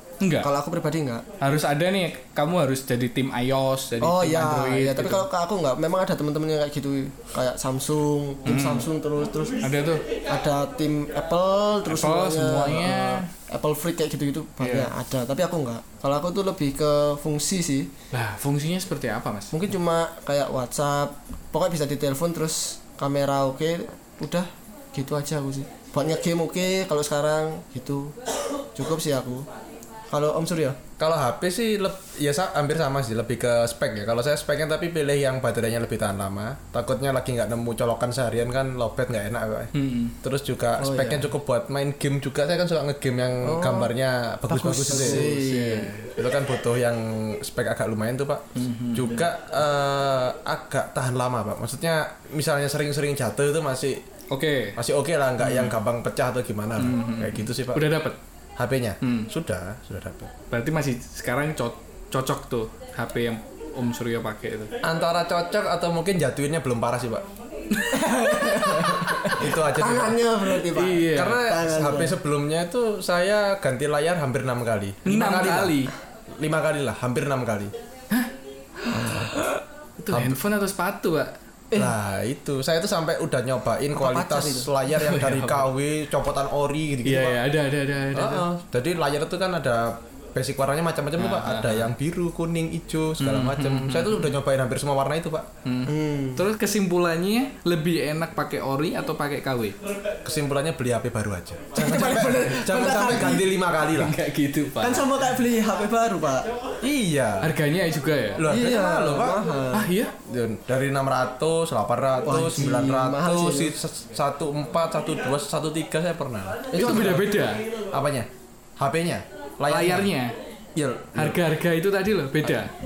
enggak kalau aku pribadi enggak harus ada nih kamu harus jadi tim iOS jadi Oh tim iya, Android iya, tapi gitu. kalau ke aku nggak, memang ada teman-teman yang kayak gitu, kayak Samsung, tim Samsung terus terus Hmm. ada tuh ada tim Apple terus Apple, semuanya. Iya. eh, Apple free kayak gitu-gitu banyak ada, tapi aku nggak. Kalau aku tuh lebih ke fungsi sih, lah fungsinya seperti apa mas mungkin cuma kayak WhatsApp, pokoknya bisa ditelepon terus kamera oke, udah gitu aja aku sih. Buat nge-game oke, kalau sekarang gitu cukup sih aku. Kalau Om Surya, kalau HP sih leb- ya sa- hampir sama sih lebih ke spek ya kalau saya speknya tapi pilih yang baterainya lebih tahan lama takutnya lagi nggak nemu colokan seharian kan lowbat nggak enak Pak. Hmm. terus juga Oh, iya. speknya cukup buat main game juga saya kan suka ngegame yang gambarnya bagus-bagus Bagus. Iya. gitu ya. itu kan butuh yang spek agak lumayan tuh pak Hmm, juga iya. eh, agak tahan lama pak maksudnya misalnya sering-sering jatuh itu masih oke masih oke lah nggak Hmm. yang gampang pecah atau gimana kayak gitu sih pak udah dapet Hmm. HP-nya sudah sudah dapat berarti masih sekarang co- cocok tuh HP yang Om Surya pakai itu? Antara cocok atau mungkin jatuhinnya belum parah sih, Pak. itu aja sih. Pak. tangannya berarti pak Iya. Karena Tangan, HP sebelumnya itu saya ganti layar hampir enam kali. Enam Lima lah. kali. Lima kali lah, hampir enam kali. Itu handphone atau sepatu, Pak? Nah itu, saya tuh sampai udah nyobain kualitas pacar itu? layar yang dari KW, copotan ori Gitu, gitu-gitu Iya, Pak. iya, ada, ada, ada, ada. Heeh. Jadi layar itu kan ada basic warnanya macam-macam tuh pak. Ada yang biru, kuning, hijau segala macam. Saya tuh udah nyobain hampir semua warna itu pak. Hmm. Terus kesimpulannya lebih enak pakai ori atau pakai KW? Kesimpulannya beli HP baru aja. Jangan Bentar, sampai Kak. ganti lima kali lah. Enggak gitu, kan Pak. sama kayak beli HP baru pak Iya. Harganya juga ya? Loh, Iya, iya loh pak. Ah, iya. Dan Dari 600, 800, Wajib, mahal 900, sih. si- se- 14, 12, 13 saya pernah. Itu beda-beda. Apanya? HP-nya? Layarnya. Iya. Harga-harga itu tadi loh, beda.